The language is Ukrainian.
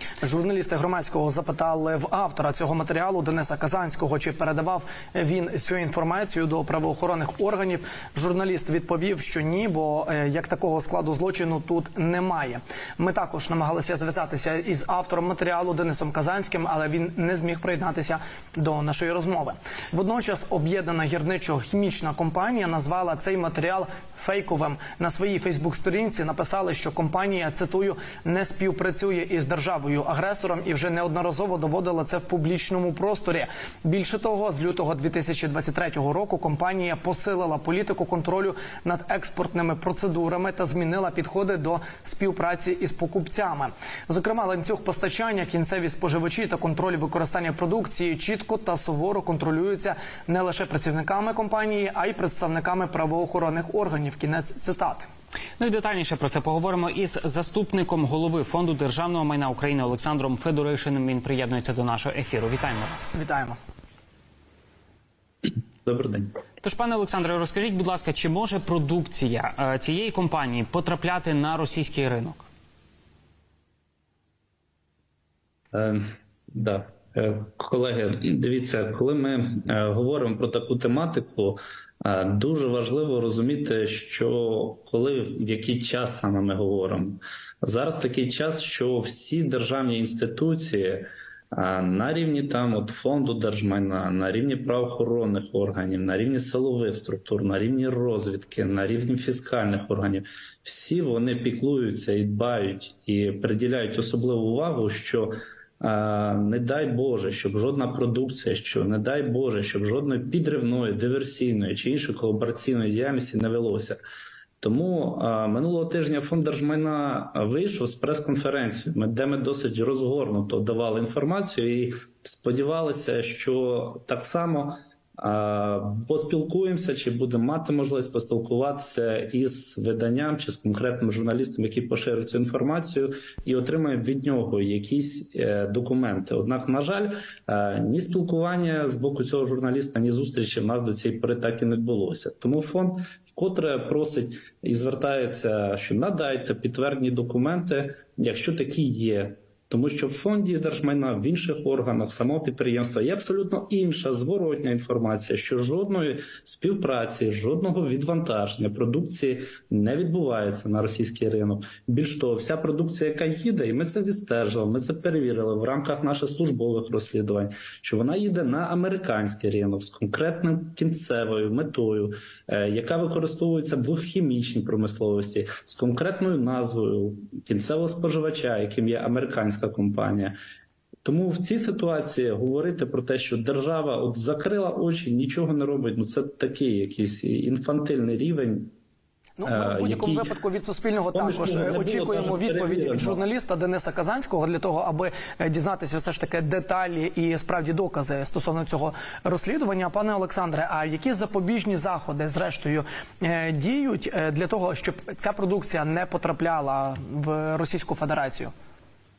Журналісти громадського запитали в автора цього матеріалу Дениса Казанського, чи передавав він цю інформацію до правоохоронних органів. Журналіст відповів, що ні, бо е, як такого складу злочину тут немає. Ми також намагалися зв'язатися із автором матеріалу Денисом Казанським, але він не зміг приєднатися до нашої розмови. Водночас об'єднана гірничо-хімічна компанія назвала цей матеріал фейковим. На своїй Фейсбук-сторінці написали, що компанія цитую не співпрацює із державою агресором і вже неодноразово доводила це в публічному просторі. Більше того, з лютого 2023 року компанія посилила політику контролю над експортними процедурами та змінила підходи до співпраці із покупцями. Зокрема, ланцюг постачання, кінцеві споживачі та контроль використання продукції чітко та суворо контролюються не лише працівниками компанії, а й представниками правоохоронних органів. Кінець цитати. Ну і детальніше про це поговоримо із заступником голови фонду державного майна України Олександром Федоришиним. Він приєднується до нашого ефіру. Вітаємо вас. Вітаємо. Добрий день. Тож, пане Олександре, розкажіть, будь ласка, чи може продукція е, цієї компанії потрапляти на російський ринок? Е, да. Е, колеги, дивіться, коли ми е, говоримо про таку тематику, е, дуже важливо розуміти, що коли в який час саме ми говоримо. Зараз такий час, що всі державні інституції на рівні там от фонду держмайна, на рівні правоохоронних органів, на рівні силових структур, на рівні розвідки, на рівні фіскальних органів, всі вони піклуються і дбають і приділяють особливу увагу, що не дай Боже, щоб жодна продукція, що не дай Боже, щоб жодної підривної, диверсійної чи іншої колабораційної діяльності не велося. Тому минулого тижня фонд держмайна вийшов з прес-конференцією, де ми досить розгорнуто давали інформацію і сподівалися, що так само поспілкуємося, чи будемо мати можливість поспілкуватися із виданням чи з конкретним журналістом, який поширює цю інформацію, і отримаємо від нього якісь е, документи. Однак, на жаль, е, ні спілкування з боку цього журналіста, ні зустрічі в нас до цієї пори так і не відбулося. Тому фонд вкотре просить і звертається, що надайте підтвердні документи, якщо такі є. Тому що в фонді держмайна в інших органах самого підприємства є абсолютно інша зворотня інформація, що жодної співпраці, жодного відвантаження продукції не відбувається на російський ринок. Більш того, вся продукція, яка їде, і ми це відстежили, ми це перевірили в рамках наших службових розслідувань, що вона їде на американський ринок з конкретним кінцевою метою, е, яка використовується в хімічній промисловості з конкретною назвою кінцевого споживача, яким є американська компанія. Тому в цій ситуації говорити про те, що держава от закрила очі, нічого не робить. Ну це такий якийсь інфантильний рівень. Ну, Е, ми в будь-якому який- випадку від Суспільного також е, очікуємо навіть відповідь від журналіста Дениса Казанського для того, аби е, дізнатися все ж таки деталі і справді докази стосовно цього розслідування. Пане Олександре, а які запобіжні заходи зрештою е, діють е, для того, щоб ця продукція не потрапляла в Російську Федерацію?